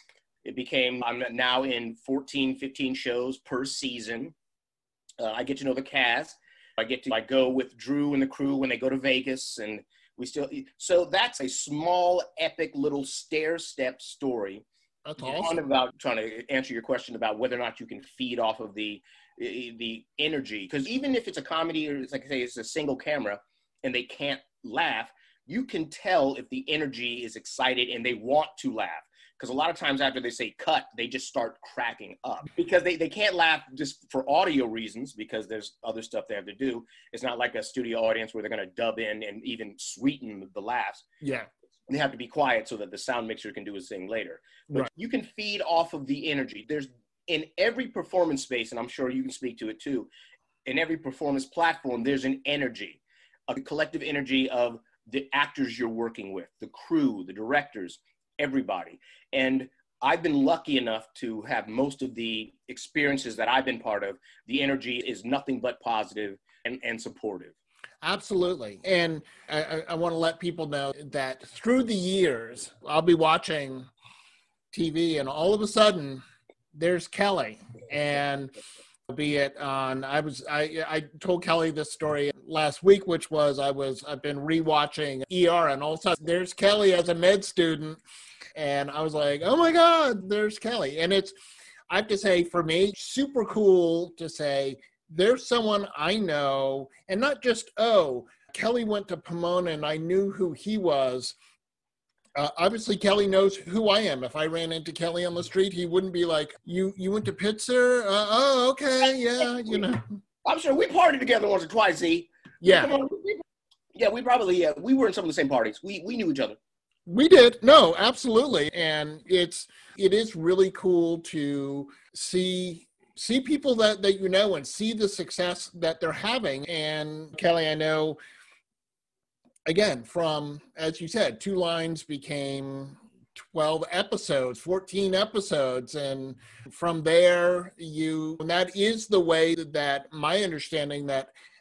It became, I'm now in 14, 15 shows per season. Uh, I get to know the cast. I get to I go with Drew and the crew when they go to Vegas, and we still. So that's a small, epic little stair step story That's on about trying to answer your question about whether or not you can feed off of the the energy because even if it's a comedy or it's like I say it's a single camera and they can't laugh you can tell if the energy is excited and they want to laugh because a lot of times after they say cut they just start cracking up because they, they can't laugh just for audio reasons because there's other stuff they have to do it's not like a studio audience where they're going to dub in and even sweeten the laughs Yeah. they have to be quiet so that the sound mixer can do his thing later. But Right. you can feed off of the energy. There's in every performance space, and I'm sure you can speak to it too. In every performance platform, there's an energy, a collective energy of the actors you're working with, the crew, the directors, everybody. And I've been lucky enough to have most of the experiences that I've been part of. The energy is nothing but positive and, and supportive. Absolutely. And I, I, want to let people know that through the years, I'll be watching TV and all of a sudden there's Kelly. And be it on I was I I told Kelly this story last week, which was I was I've been rewatching ER and all of a sudden there's Kelly as a med student. And I was like, oh my God, there's Kelly. And it's I have to say for me, super cool to say there's someone I know, and not just, oh, Kelly went to Pomona and I knew who he was. Uh, obviously, Kelly knows who I am. If I ran into Kelly on the street, he wouldn't be like, "You, you went to Pitzer? Uh, oh, okay, yeah, you know, I'm sure we partied together once or twice, Z. yeah, on, we- Yeah, we probably yeah, we were in some of the same parties. We we knew each other. we did. No, absolutely, and it's it is really cool to see see people that that you know and see the success that they're having. And Kelly, I know again from as you said, two lines became 12 episodes 14 episodes and from there you and that is the way that my understanding that